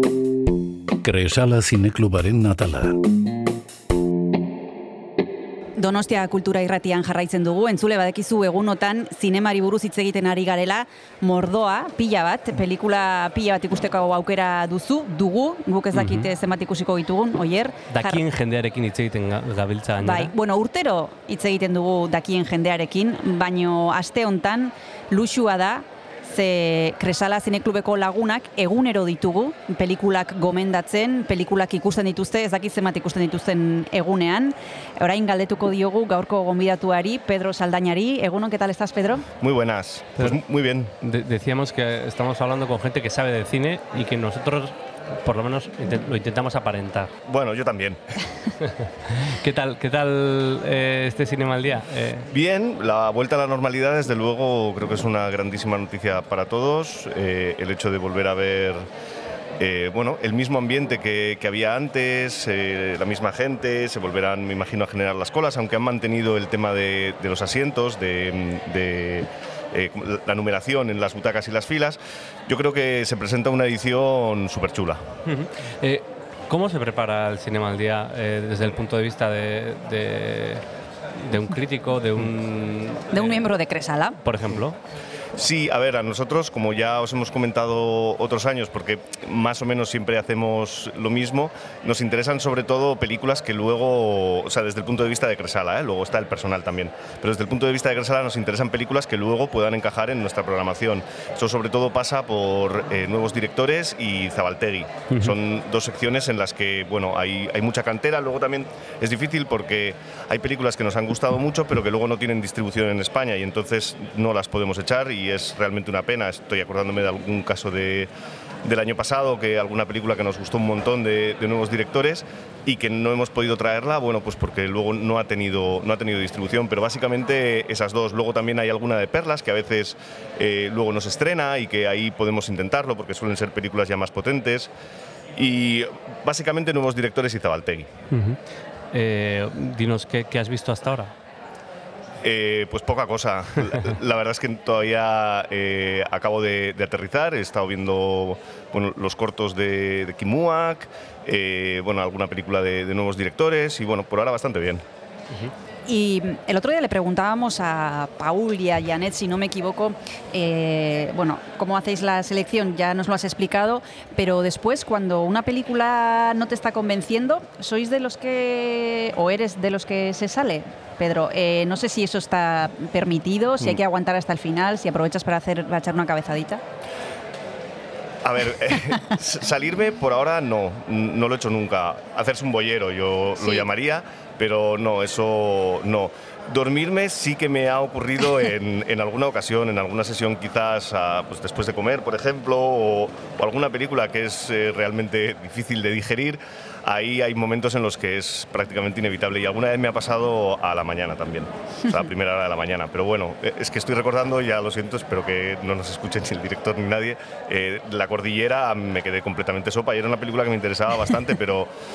Kresala zineklubaren natala. Donostia kultura irratian jarraitzen dugu, entzule badekizu egunotan zinemari buruz hitz egiten ari garela, mordoa, pila bat, pelikula pila bat ikusteko aukera duzu, dugu, guk ez dakite mm zenbat ikusiko ditugun, oier. Dakien jendearekin hitz egiten gabiltza gainera. Bai, bueno, urtero hitz egiten dugu dakien jendearekin, baino aste hontan luxua da, ze Kresala Zineklubeko lagunak egunero ditugu, pelikulak gomendatzen, pelikulak ikusten dituzte, ez dakit zenbat ikusten dituzten egunean. Orain galdetuko diogu gaurko gonbidatuari, Pedro Saldañari. Egunon, ¿qué tal estás, Pedro? Muy buenas. Pues muy bien. decíamos que estamos hablando con gente que sabe de cine y que nosotros por lo menos lo intentamos aparentar. Bueno, yo también. ¿Qué tal, qué tal eh, este Cinema al Día? Eh, Bien, la vuelta a la normalidad, desde luego, creo que es una grandísima noticia para todos. Eh, el hecho de volver a ver bueno, el mismo ambiente que, había antes, la misma gente, se volverán, me imagino, a generar las colas, aunque han mantenido el tema de, los asientos, de eh, la numeración en las butacas y las filas, yo creo que se presenta una edición súper chula. Eh, ¿Cómo se prepara el Cinema al Día eh, desde el punto de vista de, de, un crítico, de un... De un miembro de Cresala. Por ejemplo. Sí, a ver, a nosotros, como ya os hemos comentado otros años, porque más o menos siempre hacemos lo mismo, nos interesan sobre todo películas que luego, o sea, desde el punto de vista de Cresala, ¿eh? luego está el personal también, pero desde el punto de vista de Cresala nos interesan películas que luego puedan encajar en nuestra programación. Eso sobre todo pasa por eh, nuevos directores y Zabaltegui. Son dos secciones en las que, bueno, hay, hay mucha cantera, luego también es difícil porque hay películas que nos han gustado mucho, pero que luego no tienen distribución en España y entonces no las podemos echar y es realmente una pena. Estoy acordándome de algún caso de, del año pasado, que alguna película que nos gustó un montón de, nuevos directores y que no hemos podido traerla, bueno, pues porque luego no ha tenido, no ha tenido distribución, pero básicamente esas dos. Luego también hay alguna de Perlas que a veces eh, luego nos estrena y que ahí podemos intentarlo porque suelen ser películas ya más potentes. Y básicamente nuevos directores y Zabaltegui. Eh, dinos, ¿qué, ¿qué has visto hasta ahora? Eh, pues poca cosa. La, verdad es que todavía eh, acabo de, aterrizar. He estado viendo los cortos de, de Kimuak, eh, bueno, alguna película de, nuevos directores y bueno, por ahora bastante bien. Y el otro día le preguntábamos a Paul y a Janet, si no me equivoco, eh, bueno, cómo hacéis la selección, ya nos lo has explicado, pero después cuando una película no te está convenciendo, ¿sois de los que, o eres de los que se sale? Pedro, eh, no sé si eso está permitido, si hay mm. que aguantar hasta el final, si aprovechas para, hacer, echar una cabezadita. A ver, eh, salirme por ahora no, no lo he hecho nunca. Hacerse un bollero, yo lo llamaría pero no, eso no. Dormirme sí que me ha ocurrido en, en alguna ocasión, en alguna sesión quizás ah, pues después de comer, por ejemplo, o, alguna película que es eh, realmente difícil de digerir. Ahí hay momentos en los que es prácticamente inevitable y alguna vez me ha pasado a la mañana también, o sea, a primera hora de la mañana. Pero bueno, eh, es que estoy recordando, ya lo siento, espero que no nos escuchen ni el director ni nadie, eh, La Cordillera me quedé completamente sopa y era una película que me interesaba bastante, pero